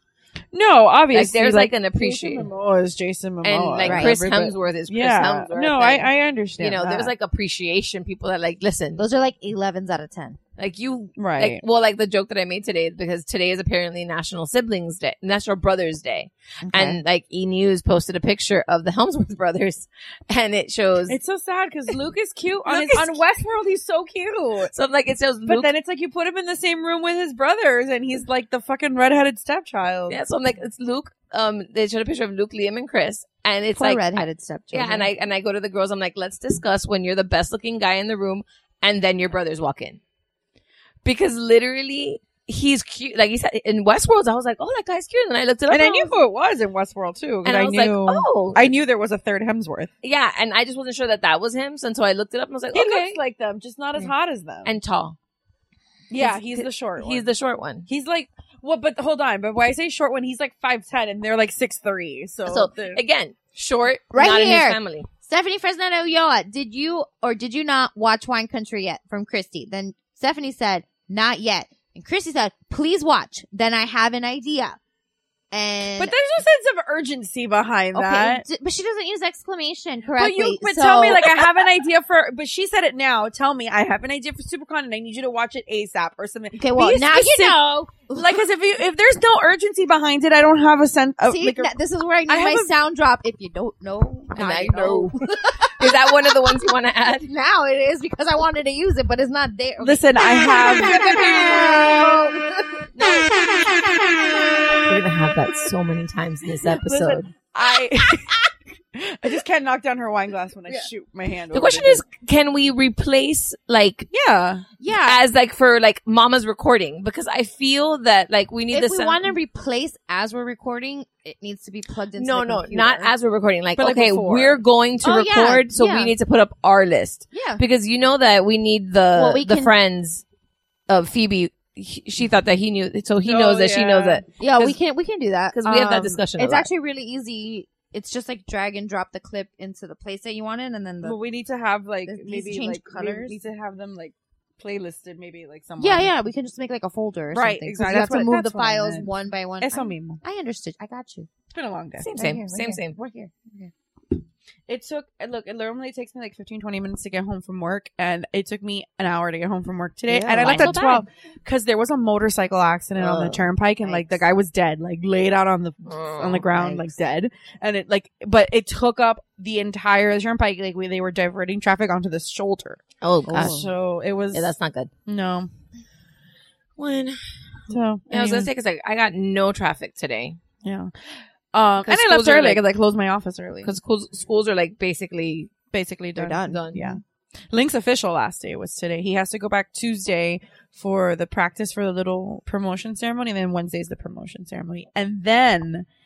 No, obviously, Like, there's like, an Jason appreciation. Momoa is Jason Momoa, And like right? Chris Everybody- Hemsworth is Chris yeah. Hemsworth. No, and, I I understand. You know, that. there was like appreciation. People that like listen. Those are like 11s out of 10. Like you, Right. Like, well, like the joke that I made today, because today is apparently National Siblings Day, National Brothers Day, and like E News posted a picture of the Helmsworth brothers, and it shows. It's so sad because Luke is cute on, Luke his, is on Westworld. He's so cute. So like it says, but Luke- then it's like you put him in the same room with his brothers, and he's like the fucking redheaded stepchild. yeah, so I'm like, it's Luke. Um, they showed a picture of Luke, Liam, and Chris, and it's Poor like redheaded Yeah, stepchildren. and Uh-huh. I and I go to the girls. I'm like, let's discuss when you're the best looking guy in the room, and then your brothers walk in, because literally. He's cute, like he said in Westworld. I was like, "Oh, that guy's cute," and I looked it up. and I was knew who it was in Westworld too. 'cause And I was knew, like, oh. I knew there was a third Hemsworth. Yeah, and I just wasn't sure that that was him. So until I looked it up, and I was like, He okay, looks like them, just not as hot as them. and tall. yeah, he's the short. He's one. the short one. He's like, well, but hold on. But why I say short when he's like five ten and they're like six three. So, So they're- again, short, Right not in here. his family. Stephanie Fresneda Ulloa, did you or did you not watch Wine Country yet from Christy? Then Stephanie said, not yet. And Christy said, please watch. Then I have an idea. And but there's no sense of urgency behind that. d- but she doesn't use exclamation But correctly. you, but so- tell me, like, I have an idea for. But she said it now. Tell me, I have an idea for Supercon, and I need you to watch it ASAP or something. Okay, well, Be now you specific- know. Like, because if you if there's no urgency behind it, I don't have a sense. Of, See, like, a- na- this is where Oh, I need I my have a- sound drop. If you don't know, And now I you know. Is that one of the ones you want to add? now it is because I wanted to use it, but it's not there. listen, I have. We're gonna have that so many times in this episode. Listen, I. I just can't knock down her wine glass when I shoot my hand. the question is, can we replace like yeah, yeah. as like for like Mama's recording? Because I feel that like we need If the we sound- want to replace as we're recording, it needs to be plugged into. no, the no, computer. not as we're recording. Like, But, like, okay, before. we're going to Oh, yeah, record, so yeah. we need to put up our list. Yeah. because you know that we need the Well, we the can- friends of Phoebe. He- She thought that he knew, so he Oh, knows that she yeah. knows that. Yeah, we 'Cause- can we can do that Um, 'cause we have that discussion a It's lot. actually really easy. It's just like drag and drop the clip into the place that you want it, and then But the we need to have like Does these maybe change like colors? we need to have them like playlisted maybe like somewhere. yeah, yeah, we can just make like a folder, or Right, something, 'cause exactly. You That's have to what- move the that's what I files meant. one by one. Eso I- mismo. I understood. I got you. It's been a long day. Same, Right same, here, right same, here. same. We're here. We're here. It took and look, it normally takes me like 15 20 minutes to get home from work and it took me an hour to get home from work today. Yeah, and I why left at so 12 cuz there was a motorcycle accident on the Oh, turnpike and like the yikes. guy was dead, like laid out on the on the ground like dead. And it like but it took up the entire turnpike like we, they were diverting traffic onto the shoulder. Uh, Oh gosh, So it was yeah, that's not good. no. When So I mean- was gonna say because I, I got no traffic today Yeah. Um, and I schools left are, early like- because I closed my office early. because schools, schools are like basically basically they're done. done. Done. Yeah. Link's official last day was today. He has to go back Tuesday for the practice for the little promotion ceremony, and then Wednesday's the promotion ceremony. And then